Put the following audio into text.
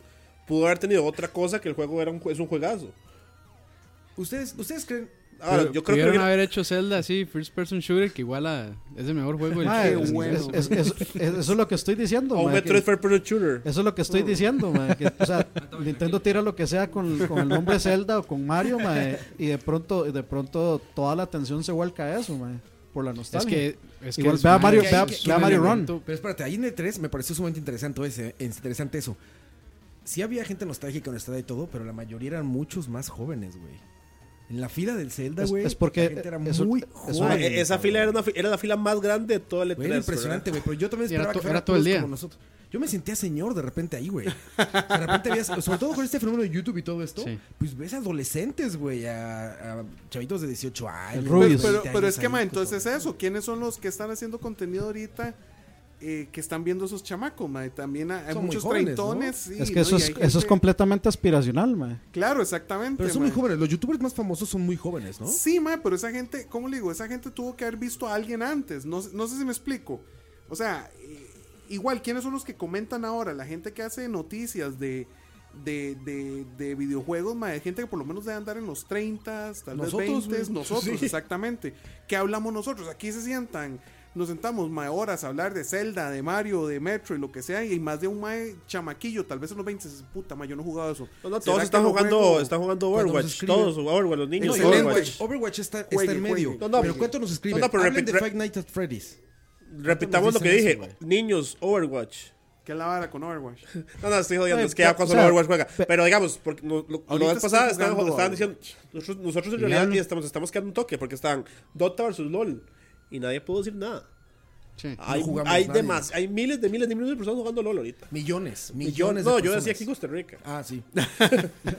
pudo haber tenido otra cosa que el juego era un, jue- es un juegazo. ¿Ustedes, ¿Ustedes creen? Ahora, Pero yo creo que pudieron hubiera- haber hecho Zelda así, first person shooter, que igual a, es el mejor juego del Ma, Qué es- bueno. es- es- es- es- eso es lo que estoy diciendo. a un ma, que- Metroid First Person Shooter. Eso es lo que estoy diciendo, mae, que, o sea, Nintendo tira lo que sea con, con el nombre Zelda o con Mario, mae, y de pronto, de pronto toda la atención se vuelca a eso, mae, por la Es nostalgia. que, es que Igual es ve a Mario- Mario, es ve a- un ve a Mario Run. elemento- Pero espérate, ahí en el 3 me pareció sumamente interesante, ese, interesante eso. Sí había gente nostálgica en nuestra y todo, pero la mayoría eran muchos más jóvenes, güey. En la fila del Zelda, Es- güey. es porque la gente era es un- muy es una- joven. Ah, güey. e- esa fila era, una fi- era la fila más grande de todo el E3. Güey, era impresionante, güey. Pero yo también Y era esperaba to- que fuera era todo el todos día. como nosotros. Yo me sentía señor de repente ahí, güey. De repente había, sobre todo con este fenómeno de YouTube y todo esto, Sí. pues ves adolescentes, güey, a, a chavitos de 18 años. Rubius. Pues, Pero, pero, 20 pero años es que, ahí, ma, con entonces todo. eso. ¿Quiénes son los que están haciendo contenido ahorita? eh, que están viendo esos chamacos, ma. También hay hay Son muy muchos jóvenes, treintones. sí, Es que ¿no? eso, Y es, hay eso es gente- completamente aspiracional, mae. Claro, exactamente. Pero son ma. muy jóvenes. Los youtubers más famosos son muy jóvenes, ¿no? Sí, ma, pero esa gente, ¿cómo le digo? Esa gente tuvo que haber visto a alguien antes. No, sé- no sé si me explico. O sea, eh, igual, ¿quiénes son los que comentan ahora? La gente que hace noticias de, de, de, de videojuegos, ma, de gente que por lo menos debe andar en los 30, tal Nosotros, vez 20, güey. nosotros, Sí. exactamente. ¿Qué hablamos nosotros? Aquí se sientan. Nos sentamos ma, horas a hablar de Zelda, de Mario, de Metro y lo que sea, y más de un mae chamaquillo, tal vez en los 20, dice, puta, ma, yo no he jugado eso. No, no, ¿Será todos que están lo jugando, juego? están jugando Cuando nos Overwatch. escriben. Todos, Overwatch, los niños. No, Overwatch, y juegan Overwatch, Overwatch. está, está Juegue, en medio. juegue. No, no, pero ¿cuánto nos escriben? no, no, pero Hablen de repre- Five Nights at Freddy's. Repitamos lo que dicen dije. eso, güey? niños, Overwatch. ¿Qué es la vara con Overwatch? No, no, estoy Eh, jodiendo. Ay, es que pe- ya cuando o sea, Overwatch juega. pe- Pero digamos, porque no- lo- Ahorita la vez están pasada estaban, jugando a- estaban diciendo. Nosotros, nosotros Y en realidad hablan. ya estamos, estamos quedando un toque porque estaban Dota versus LOL. Y nadie pudo decir nada. Sí. Hay, jugamos hay, nadie. demás, hay miles de miles de miles de personas jugando LOL ahorita. Millones, Y yo- millones de no, yo decía personas. aquí en Costa Rica. Ah, sí.